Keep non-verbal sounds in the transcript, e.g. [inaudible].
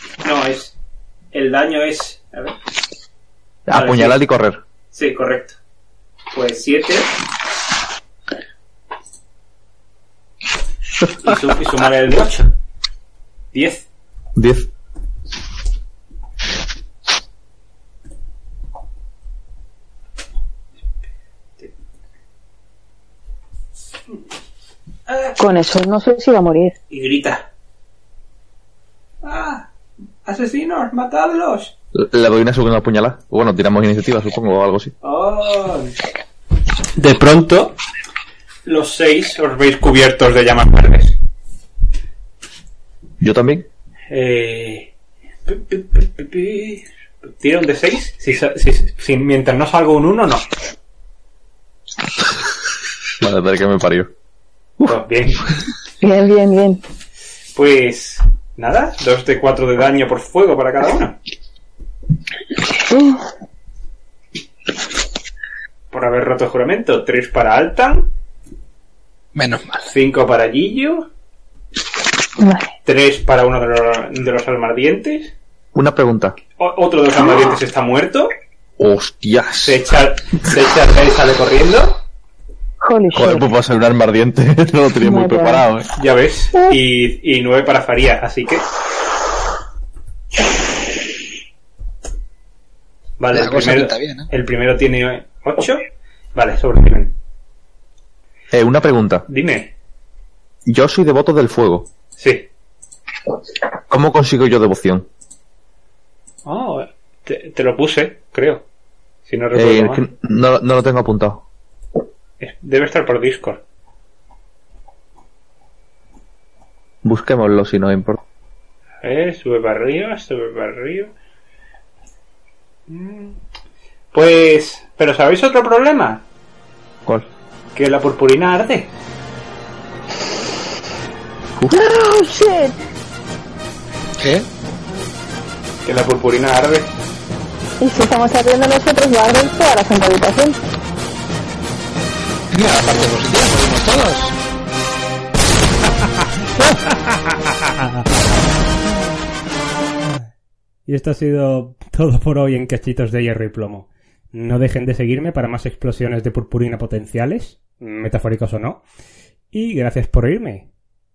no, es. El daño es. A ver. Vale, Apuñalar y correr. Sí, correcto. Pues 7. Y, su- y sumar el 8. 10. 10. con eso no sé si va a morir. Y grita. ¡Ah! ¡Asesinos! ¡Matadlos! Le doy una segunda apuñalada. Bueno, tiramos iniciativa, supongo, o algo así. ¡Oh! De pronto, Los seis os veis cubiertos de llamas verdes. Yo también. Eh... pi, pi, pi, pi, pi. ¿Tira un de 6? Si, sa- si- si- mientras no salga un 1, no. Vale, ver que me parió. Pues bien. Bien, bien, bien. Pues nada, 2 de 4 de daño por fuego para cada uno. Por haber roto juramento, 3 para Altan, Menos mal. 5 para Gillo, Vale. 3 para uno de los, de los almardientes, Una pregunta. O- otro de los almardientes está muerto, ¡Hostias! se echa, se echa atrás y sale corriendo, Holy Joder, shit. pues va a ser un arma ardiente. [laughs] no lo tenía muy Vaya. preparado, eh. ya ves, y, y 9 para Faría, así que... Vale, La el cosa primero, pinta bien, ¿eh? el primero tiene 8, vale, sobreviven. Eh, Una pregunta. Dime. Yo soy devoto del fuego. Sí. ¿Cómo consigo yo devoción? Oh, te, te lo puse, creo. Si no recuerdo Eh, es mal. que no, no lo tengo apuntado. Es- Debe estar por Discord. Busquémoslo si no importa. Eh, sube para arriba, sube para arriba. Mm. Pues... ¿Pero sabéis otro problema? ¿Cuál? Que la purpurina arde. Oh, shit. ¿Qué? Que la purpurina arde. Y si estamos abriendo nosotros, va a abrir toda la santa habitación. Mira la parte positiva, morimos todos. Y esto ha sido todo por hoy en Cachitos de Hierro y Plomo. No dejen de seguirme para más explosiones de purpurina potenciales, metafóricos o no. Y gracias por oírme.